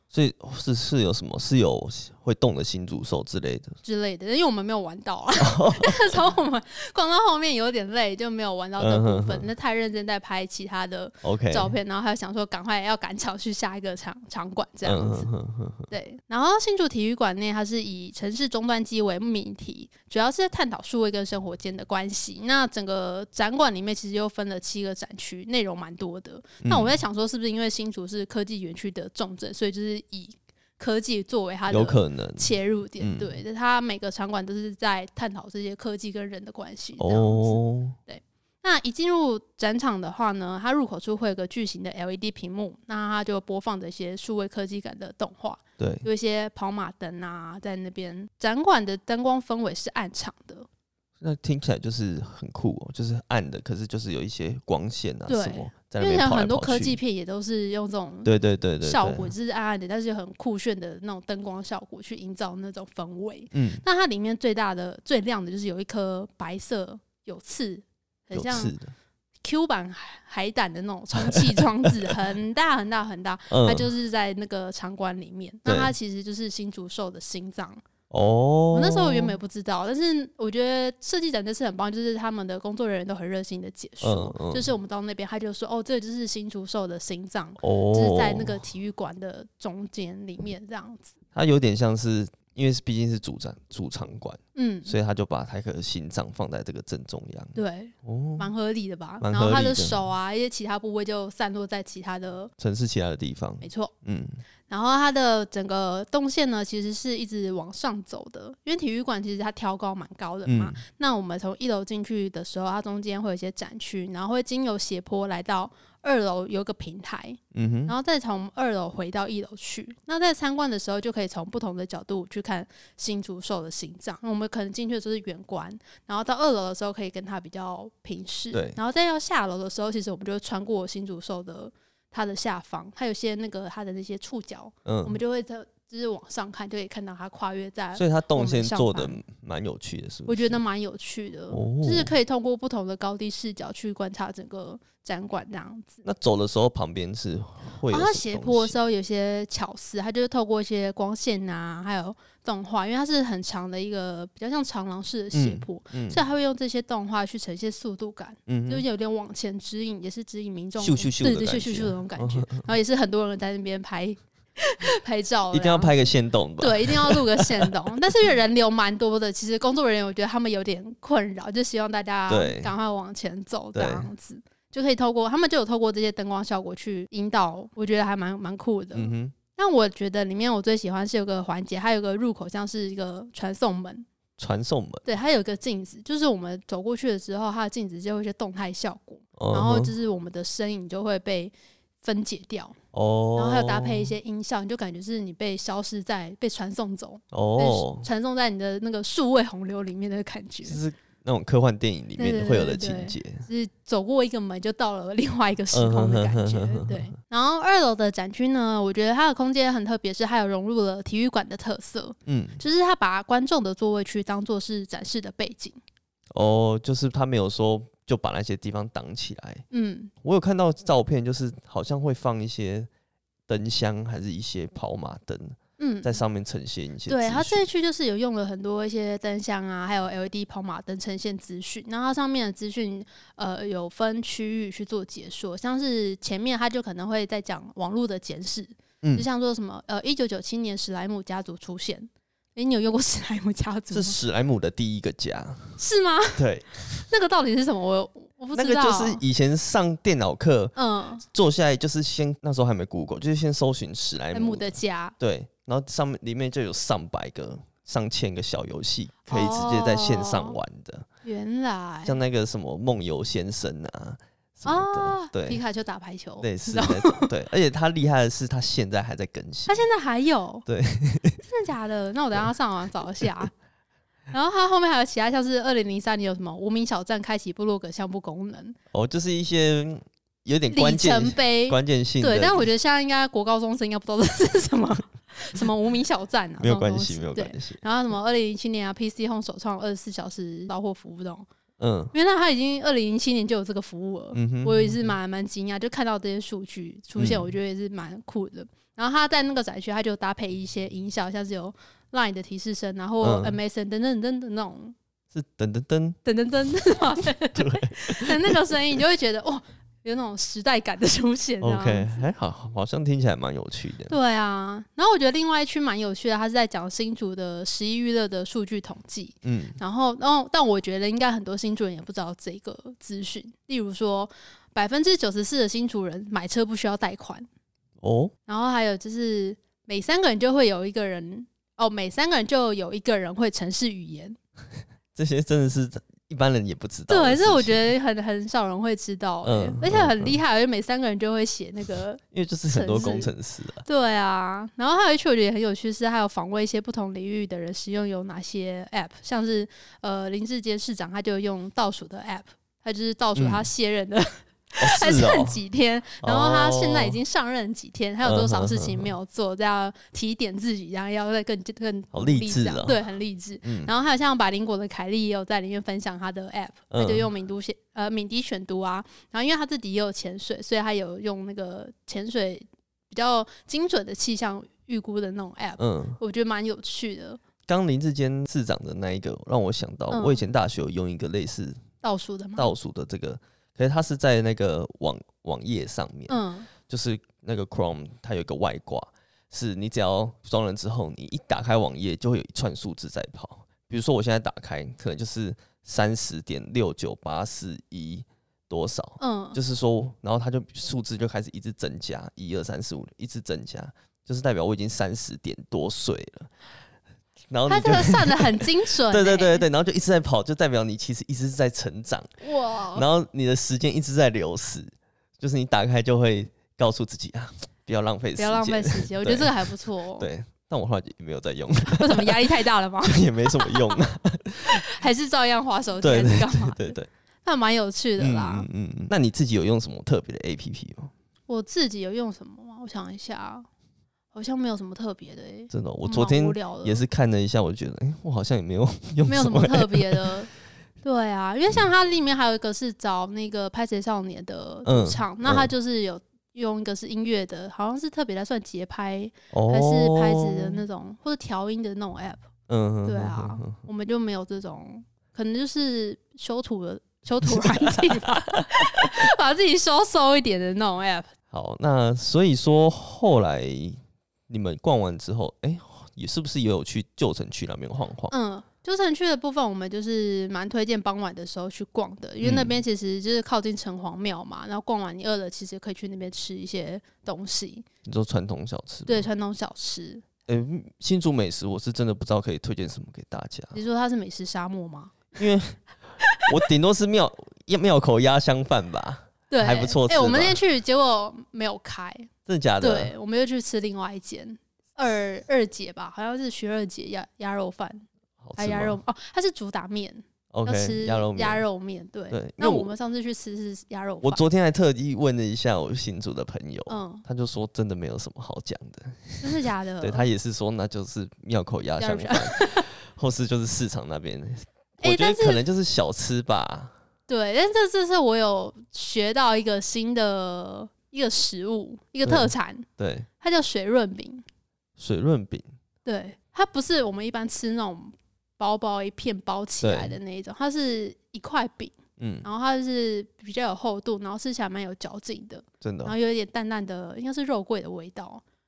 所以哦是是有什么是有会动的新竹兽之类的。之类的，因为我们没有玩 到啊，那时候我们逛到后面有点累，就没有玩到这部嗯哼分哼。那太认真在拍其他的 OK，照片，然后还有想说赶快要赶场去下一个场场馆这样子。嗯哼哼对，然后新竹体育馆内，它是以城市终端机为命题，主要是在探讨数位跟生活间的关系。那整个展馆里面其实又分了七个展区，内容蛮多的。那嗯我在想说，是不是因为新竹是科技园区的重镇，所以就是以科技作为它有的可能切入点？嗯对，它每个场馆都是在探讨这些科技跟人的关系。这样子。哦，那一进入展场的话呢，它入口处会有个巨型的 LED 屏幕，那它就播放着一些数位科技感的动画，对，有一些跑马灯啊，在那边展馆的灯光氛围是暗场的，那听起来就是很酷哦，就是暗的，可是就是有一些光线啊对什么在那因为边像跑来很多跑科去技片也都是用这种对对对对效对果，就是暗暗的，但是很酷炫的那种灯光效果去营造那种氛围。嗯，那它里面最大的、最亮的就是有一颗白色有刺，很有像刺的， Q 版海海胆的那种充气装 置，很大很大很大，嗯，它就是在那个场馆里面，那对它其实就是新竹兽的心脏。哦，我那时候原本也不知道，但是我觉得设计展这次很棒，就是他们的工作人员都很热心的解说，嗯嗯就是我们到那边他就说，哦，这个就是新竹兽的心脏，哦，就是在那个体育馆的中间里面这样子。它有点像是。因为是毕竟是主展主场馆，嗯，所以他就把他的心脏放在这个正中央。对，哦，蛮合理的吧？蛮然合后他理的的手啊，一些其他部位就散落在其他的，城市其他的地方，没错。嗯，然后它的整个动线呢，其实是一直往上走的，因为体育馆其实它挑高蛮高的嘛。嗯那我们从一楼进去的时候，它中间会有一些展区，然后会经由斜坡来到二楼有一个平台，嗯然哼，后再从二楼回到一楼去。那在参观的时候，就可以从不同的角度去看新竹兽的形状。那我们可能进去的时候是远观，然后到二楼的时候可以跟它比较平视。对然后再要下楼的时候，其实我们就会穿过新竹兽的它的下方，它有些那个它的那些触角。我嗯们，就会在就是往上看就可以看到它跨越在所以它动线我们上做的班蛮有趣的，是不是？我觉得蛮有趣的，哦就是可以通过不同的高低视角去观察整个展馆这样子。那走的时候旁边是会有什然后么哦它啊斜坡东的西时候有些巧思，它就是透过一些光线啊，还有动画，因为它是很长的一个比较像长廊式的斜嗯坡，嗯所以它会用这些动画去呈现速度感，嗯就是哼，有点往前指引，也是指引民众咻咻咻对的对感咻咻咻觉嗯的那种感觉，然后也是很多人在那边拍 拍照，一定要然后拍个线动吧？， 对，一定要录个线 动。但是因为人流蛮多的，其实工作人员我觉得他们有点困扰，就希望大家对赶快往前走这对样子，就可以透过他们就有透过这些灯光效果去引导，我觉得还蛮蛮酷的。嗯哼，但我觉得里面我最喜欢是有个环节，它有个入口像是一个传送门，传送门，对，它有一个镜子，就是我们走过去的时候，它的镜子就会有一些动态效果，然嗯后哼就是我们的身影就会被分解掉，哦，然后还有搭配一些音效，你就感觉是你被消失在被传送走。哦被，传送在你的那个数位洪流里面的感觉，就就是那种科幻电影里对对面对会有的对对情节，是走过一个门就到了另外一个时空的感觉嗯哼哼哼哼。哼对，然后二楼的展区呢，我觉得它的空间很特别，是它有融入了体育馆的特色，嗯，就是它把观众的座位区当做是展示的背景。哦，就是他没有说就把那些地方挡起来。嗯，我有看到照片，就是好像会放一些灯箱，还是一些跑马灯嗯，在上面呈现一些资讯。对，它这一区就是有用了很多一些灯箱啊，还有 LED 跑马灯呈现资讯。那它上面的资讯，呃，有分区域去做解说，像是前面它就可能会在讲网络的简史，嗯就像说什么呃，一九九七年史莱姆家族出现。诶、你有用过 史莱姆家族是吗？史莱姆的第一个家， 是吗？对，那个到底是什么？我我不那知个道。就是以前上电脑课嗯，坐下来，就是先那时候还没 Google，就是先搜寻史莱莱姆姆的家对，然后上面里面就有上百个、上千个小游戏，可以直接在线上玩的，原来像那个什么梦游先生啊什么的，啊，皮对，卡丘打排球，类似那种， 对，而且他厉害的是，他现在还在更新他，现在还有，对 真的假的？那我等一下上网找 一下。然后它后面还有其他，像是二零零三年有什么无名小站开启部落格项目功能、哦，就是一些有点哎关里键程碑，关键性的，对。但我觉得现在应该国高中生应该不知道这是什么 什么无名小站啊，没有这种关东系，西没有对关系，然后什么二零零七年啊，PC Home 首创二十四小时到货服务这种，嗯原来它已经二零零七年就有这个服务了。嗯哼，我也是蛮蛮惊讶，就看到这些数据出现，嗯我觉得也是蛮酷的。然后他在那个展区，他就搭配一些音效，像是有 Line 的提示声，然后嗯 MSN 等等等等的那种 是噔噔噔，等等等等的那个声音，你就会觉得哇，有那种时代感的出现。这样 OK，还好，好像听起来蛮有趣的。对啊，然后我觉得另外一区蛮有趣的，他是在讲新竹的十一娱乐的数据统计，嗯，然后，然后，但我觉得应该很多新主人也不知道这个资讯，例如说百分之九十四的新主人买车不需要贷款，哦，然后还有就是每三个人就会有一个人哦，每三个人就有一个人会城市语言，这些真的是一般人也不知道的对，事情。这我觉得很很少人会知道、欸，嗯而且很厉害，因为每三个人就会写那个，因为就是很多城市工程师啊，对啊，然后还有一句我觉得也很有趣是，还有访问一些不同领域的人使用有哪些 app，像是呃林志坚市长他就用倒数的 app。他就是倒数他嗯卸任 的哦还是剩哦，几天，然后他现在已哦经上任几天，还有多少事情没有做，这样提点自己，然后要再更更好努励力志这样哦对，很励志。嗯，然后还有像百灵果的凯莉也有在里面分享她的 app，她就嗯用敏都选呃敏迪选读啊，然后因为她自己也有潜水，所以她有用那个潜水比较精准的气象预估的那种 app，嗯，我觉得蛮有趣的。刚林志坚市长的那一个让我想到，嗯我以前大学有用一个类似倒数的嘛，倒数的这个，可是它是在那个网网页上面，嗯，就是那个 Chrome 它有一个外挂，是你只要装了之后，你一打开网页就会有一串数字在跑。比如说我现在打开，可能就是三十点六九八四一多少，嗯，就是说，然后它就数字就开始一直增加，一二三四五，一直增加，就是代表我已经三十点多岁了。然后他你这就 个算的很精准、欸对对对对，然后就一直在跑，就代表你其实一直在成长，对，哇，然后你的时间一直在流逝，就是你打开就会告诉自己啊，不要浪费时不要浪费间。时间，我觉得对这个还不错、哦。 对，但我后来也没有再用，为什么压力太大了吗？也没什么 用啊。还是照样划手机，还对是对干嘛的？对对，那蛮有趣的嗯啦。嗯嗯嗯。那你自己有用什么特别的 A P P 吗？我自己有用什么吗？我想一下啊，好像没有什么特别的、欸，真的哦、我蛮昨天无聊的啊也是看了一下，我觉得，哎、我好像也没有用 没有什么么欸特别的。对啊，因为像它里面还有一个是找那个《拍谁少年》的主嗯唱，那他嗯就是有用一个是音乐的，好像是特别来算节拍哦，还是拍子的那种，或者调音的那种 app，嗯，嗯对啊，我们就没有这种，可能就是修图的修图软体吧， 把自己收收一点的那种 app。好，那所以说后来你们逛完之后，哎、也是不是也有去旧城区那边晃晃？嗯，旧城区的部分，我们就是蛮推荐傍晚的时候去逛的，因为那嗯边其实就是靠近城隍庙嘛，然后逛完你饿了，其实可以去那边吃一些东西，你说传统小吃？对，，传统小吃。哎、新竹美食我是真的不知道可以推荐什么给大家，你说它是美食沙漠吗？因为我顶多是庙庙口鸭香饭吧，对，还不错哎、吃我们吧那天去，结果没有开，真的假的？对，我们又去吃另外一间。二二姐吧，好像是徐二姐鸭鸭肉饭，好还吃鸭吗肉哦，它是主打面要，OK，吃鸭肉面鸭肉面对。对因为那我我们上次去吃是鸭肉饭，我昨天还特地问了一下我新竹的朋友，嗯，他就说真的没有什么好讲的，真的假的？对他也是说那就是庙口鸭鸭香肉饭，或是就是市场那边，我哎觉得但是可能就是小吃吧。对，但这次是我有学到一个新的一个食物，一个特对产，对，它叫水润饼。水润饼，对，它不是我们一般吃那种薄薄一片包起来的那一种，它是一块饼，嗯，然后它是比较有厚度，然后吃起来蛮有嚼劲的，真的然哦、后有一点淡淡的，应该是肉桂的味道。